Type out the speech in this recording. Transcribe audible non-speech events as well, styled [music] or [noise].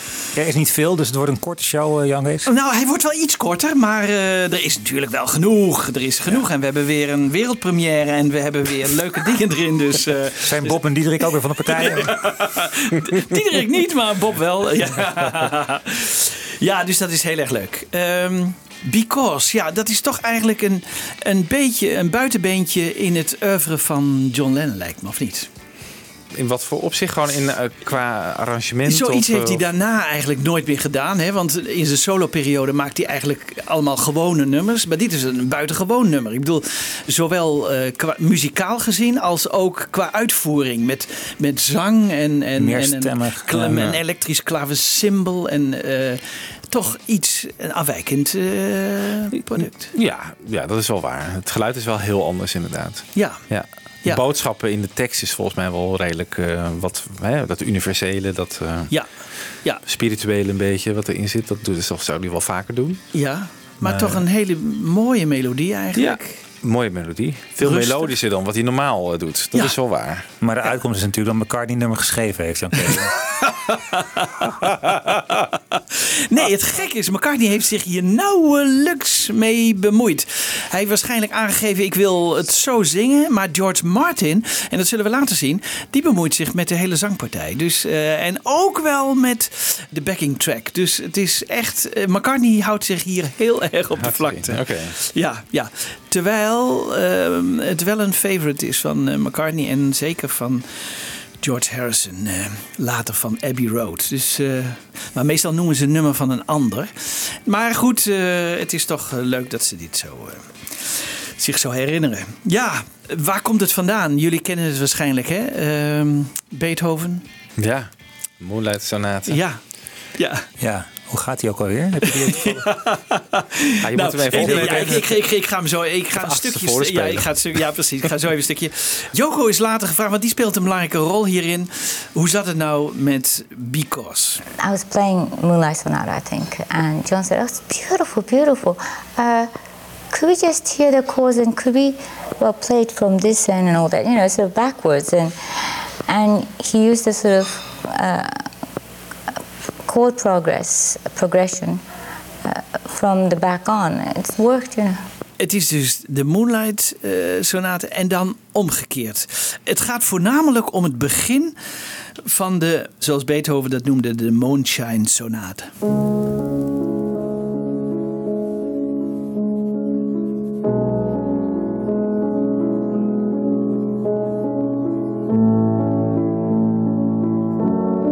Er is niet veel, dus het wordt een korte show, uh, Jan Wees. Nou, hij wordt wel iets korter, maar uh, er is natuurlijk wel genoeg. Er is genoeg ja. en we hebben weer een wereldpremière en we hebben weer leuke dingen erin. Dus, uh, Zijn Bob en Diederik ook weer van de partij? [laughs] Diederik niet, maar Bob wel. Ja. ja, dus dat is heel erg leuk. Um, Because, ja, dat is toch eigenlijk een, een beetje een buitenbeentje in het oeuvre van John Lennon, lijkt me, of niet? In wat voor opzicht? Gewoon in, uh, qua arrangement? Zoiets of, heeft hij daarna eigenlijk nooit meer gedaan. Hè? Want in zijn soloperiode maakt hij eigenlijk allemaal gewone nummers. Maar dit is een buitengewoon nummer. Ik bedoel, zowel uh, qua muzikaal gezien als ook qua uitvoering. Met, met zang en, en, en een, een elektrisch klavecimbal. En uh, toch iets een afwijkend product. Ja, ja, dat is wel waar. Het geluid is wel heel anders inderdaad. Ja. ja. Ja. boodschappen in de tekst is volgens mij wel redelijk uh, wat hè, dat universele, dat uh, ja. Ja. spirituele een beetje wat erin zit. Dat doet, dat zou hij wel vaker doen. Ja, maar, maar toch een hele mooie melodie eigenlijk. Ja. Mooie melodie. Veel Rustig. melodischer dan wat hij normaal doet. Dat ja. is wel waar. Maar de uitkomst is natuurlijk dat McCartney nummer geschreven heeft. [laughs] nee, het gek is, McCartney heeft zich hier nauwelijks mee bemoeid. Hij heeft waarschijnlijk aangegeven, ik wil het zo zingen. Maar George Martin, en dat zullen we later zien, die bemoeit zich met de hele zangpartij. Dus, uh, en ook wel met de backing track. Dus het is echt, uh, McCartney houdt zich hier heel erg op de vlakte. Okay. Ja, ja. Terwijl uh, het wel een favorite is van uh, McCartney en zeker van George Harrison, uh, later van Abbey Road. Dus, uh, maar meestal noemen ze een nummer van een ander. Maar goed, uh, het is toch leuk dat ze dit zo, zich zo herinneren. Ja, waar komt het vandaan? Jullie kennen het waarschijnlijk, hè? Ehm, Beethoven. Ja, Moonlight Sonate. Ja, ja. Ja. Hoe gaat hij ook alweer? Heb je die [laughs] ja, je nou, moet hem even ik, ja, ik, ik, ik, ik, ga hem zo. Ik ga een stukje. Ja, ik ga het, ja, precies. Ik ga zo even een stukje. Joko is later gevraagd, want die speelt een belangrijke rol hierin. Hoe zat het nou met Because? I was playing Moonlight Sonata, I think, and John said, "Oh, it's beautiful, beautiful." Uh, could we just hear the chords and could we well play it from this end and all that, you know, sort of backwards and and he used the sort of uh, progress, progression uh, from the back on. It's worked, you know. Het is dus de Moonlight uh, Sonate en dan omgekeerd. Het gaat voornamelijk om het begin van de, zoals Beethoven dat noemde, de Moonshine Sonate.